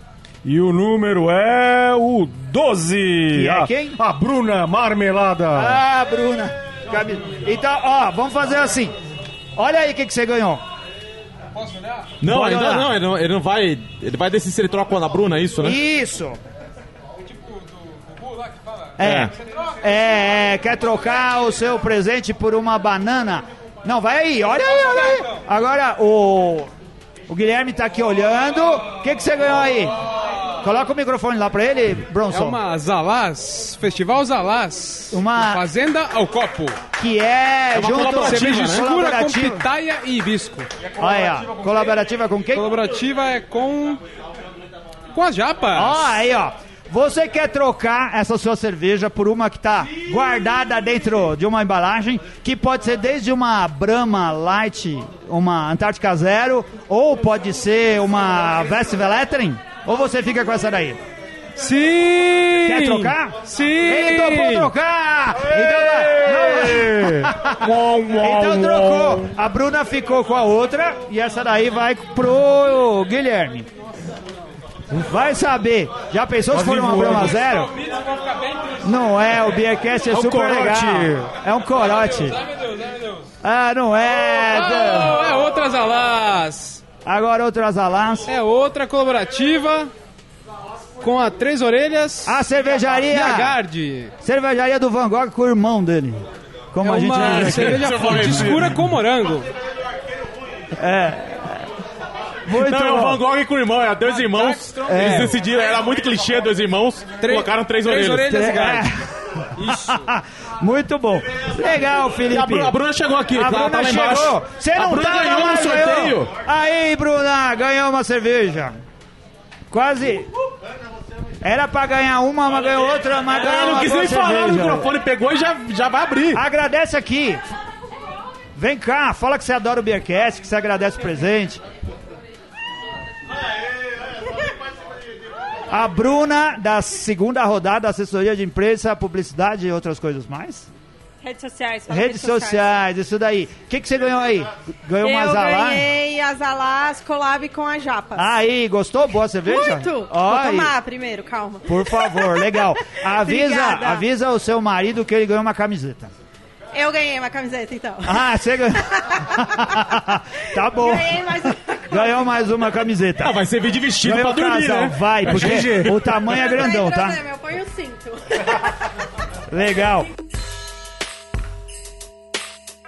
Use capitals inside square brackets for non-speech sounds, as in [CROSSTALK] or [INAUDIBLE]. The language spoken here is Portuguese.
E o número é o 12. Que é a, quem? A Bruna Marmelada. Ah, Bruna. Cabe- Então, ó, vamos fazer assim. Olha aí o que, que você ganhou. Não, Bora ainda lá. não ele, não, ele não vai. Ele vai decidir se ele troca com a Ana Bruna, é isso, né? Isso. É. é. é, quer trocar o seu presente por uma banana? Não, vai aí, olha aí, olha aí. Agora o, o Guilherme tá aqui olhando. O que, que você ganhou aí? Coloca o microfone lá pra ele, É Bronson. uma Zalaz, Festival Zalaz. Uma- Fazenda ao Copo. Que é, uma junto- colaborativa, né? cerveja escura com colaborativa. com colaborativa. pitaia e hibisco. Olha aí, ó. Colaborativa com quem? Colaborativa é com... Com as japas. Ó, aí, ó. Você quer trocar essa sua cerveja por uma que tá guardada dentro de uma embalagem, que pode ser desde uma Brahma Light, uma Antártica Zero, ou pode ser uma Vestveletren? Ou você fica com essa daí? Sim! Quer trocar? Sim! Ele topou trocar! Então, vai. então trocou. A Bruna ficou com a outra e essa daí vai pro Guilherme. Vai saber. Já pensou se for uma Brahma Zero? Não é, o Beercast é, É um super corote. legal. É um corote. Ah, não é. Não, é outra Zalaz. Agora outra Zalaz. É outra colaborativa com a Três Orelhas. A cervejaria. E a Garde. Cervejaria do Van Gogh com o irmão dele. Como a é gente diz uma aqui. cerveja forte escura com morango. É. [LAUGHS] Muito não, é o bom. Van Gogh com o irmão, era dois irmãos. É. Eles decidiram, era muito clichê, dois irmãos. Colocaram tá, então três, três orelhas. orelhas e [LAUGHS] gato. É. Muito bom. Legal, Felipe. E a Bru- a Bruna chegou aqui, a tá- Bruna tá lá embaixo. chegou. Você A não Bruna tá ganhou no sorteio. Aí, Bruna, ganhou uma cerveja. Quase. Era pra ganhar uma, mas ganhou outra, mas Ela ganhou Ah, não uma quis boa nem falar no cerveja. microfone, pegou e já, já vai abrir. Agradece aqui. Vem cá, fala que você adora o Beercast, que você agradece o presente. A Bruna, da segunda rodada, assessoria de imprensa, publicidade e outras coisas mais. Redes sociais. fala Redes sociais, isso daí. O que, que você ganhou aí? Ganhou uma Eu Zalá? ganhei as Alas collab com a Japas. Aí, gostou? Boa cerveja? Muito! Ó, Vou é, aí. tomar primeiro, calma. Por [LAUGHS] favor, legal. Avisa, Obrigada. avisa o seu marido que ele ganhou uma camiseta. Eu ganhei uma camiseta, então. Ah, você ganhou. [LAUGHS] tá bom. Ganhei mais uma. Ganhou mais uma camiseta. Ah, vai servir de vestido Ganhou pra dormir, casal, né? Vai, É porque GG. o tamanho é grandão, Não tem tá? problema, Eu ponho o cinto. [LAUGHS] Legal.